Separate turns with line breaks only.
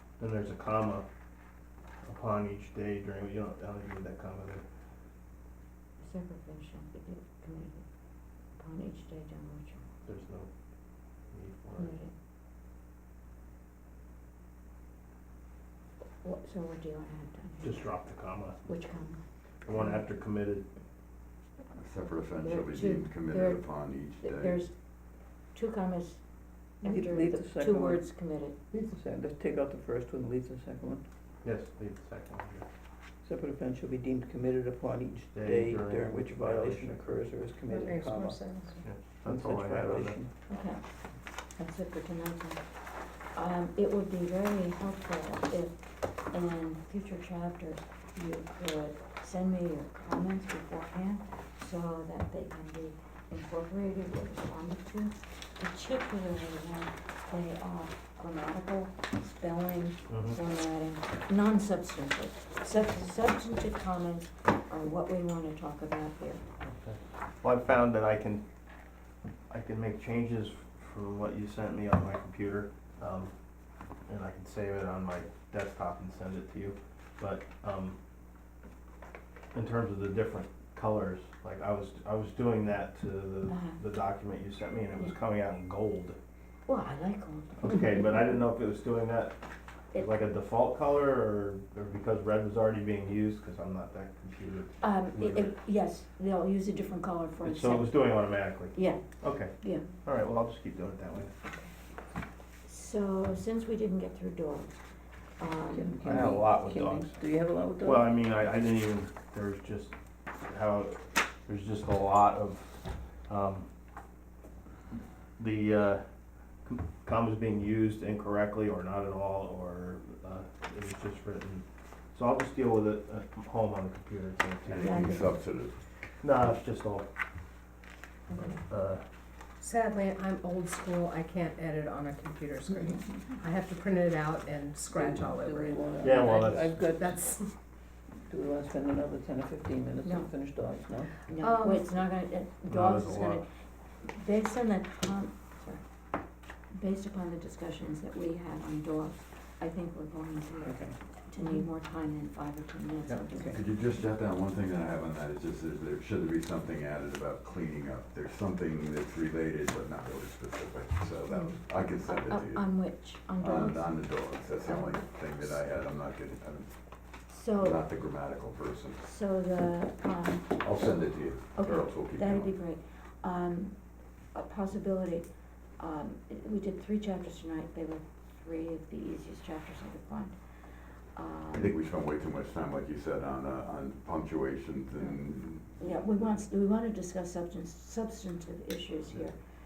then there's a comma upon each day during, you don't, I don't even need that comma there.
Separate offense shall be de- committed upon each day during which are
There's no need for it.
committed. What, so what do you wanna add down here?
Just drop the comma.
Mm-hmm. Which comma?
The one after committed,
A separate offense
There
shall
are
be
two-
deemed
there-
committed upon each
Th-
day.
There's two commas
You could
after
leave
the
the second
two
one.
words committed.
Leave the second, let's take out the first one, leave the second one.
yes, leave the second one here.
Separate offense shall be deemed committed upon each day during which a violation occurs or is committed, comma.
sense.
That's all I
Such
have on that.
violation.
Okay, that's it for tonight then. Um, it would be very helpful if in future chapters you could send me your comments beforehand so that they can be incorporated or responded to, particularly when they are grammatical, spelling,
Mhm.
formatting, non-substantive. Sub- Substantive comments are what we wanna talk about here.
Well, I've found that I can, I can make changes from what you sent me on my computer, um, and I can save it on my desktop and send it to you. But, um, in terms of the different colors, like I was, I was doing that to
Uh,
the, the document you sent me and it was coming out in gold.
Well, I like all
Okay, but I didn't know if it was doing that as like a default color or, or because red was already being used, cause I'm not that computer.
Um, it,
Whatever.
it, yes, they'll use a different color for the
So it was
second.
doing automatically,
Yeah,
okay.
yeah.
All right, well, I'll just keep doing it that way.
So since we didn't get through dogs,
Can-
um,
can
I have a
we-
lot with
can we-
dogs.
Do you have a lot with dogs?
Well, I mean, I, I didn't even, there was just how, there's just a lot of, um, the, uh, com- commas being used incorrectly or not at all, or, uh, it was just written. So I'll just deal with it at home on the computer. it's okay.
Yeah, I
Anything
think-
substantive.
No, it's just all,
okay.
uh,
Sadly, I'm old school, I can't edit on a computer screen. I have to print it out and scratch all
Do
over
we
it.
wanna-
Yeah, well,
I-
that's-
I've got,
That's,
do we wanna spend another ten or fifteen minutes
No.
on finished dogs, no?
No,
Um,
wait, it's not gonna, it-
not
dogs
as
is
a
gonna,
lot.
based on the, com- sorry. Based upon the discussions that we had on dogs, I think we're going to,
Okay.
to need more time than five or ten minutes.
Yeah,
I'll just-
okay.
Could you just jot down one thing that I have on that, it's just that there should be something added about cleaning up. There's something that's related but not really specific, so that, was- I can send it
Uh,
to you.
On which, on
On,
dogs,
on the dogs, that's the only thing that I had, I'm not getting, I'm
so,
not the grammatical person.
so the, um,
I'll send it to you,
Okay,
or else we'll keep
That'd be
going.
great. Um, a possibility, um, we did three chapters tonight, they were three of the easiest chapters I could find.
I
Um,
think we spent way too much time, like you said, on, uh, on punctuations and
Yeah, we want, we wanna discuss substance, substantive issues here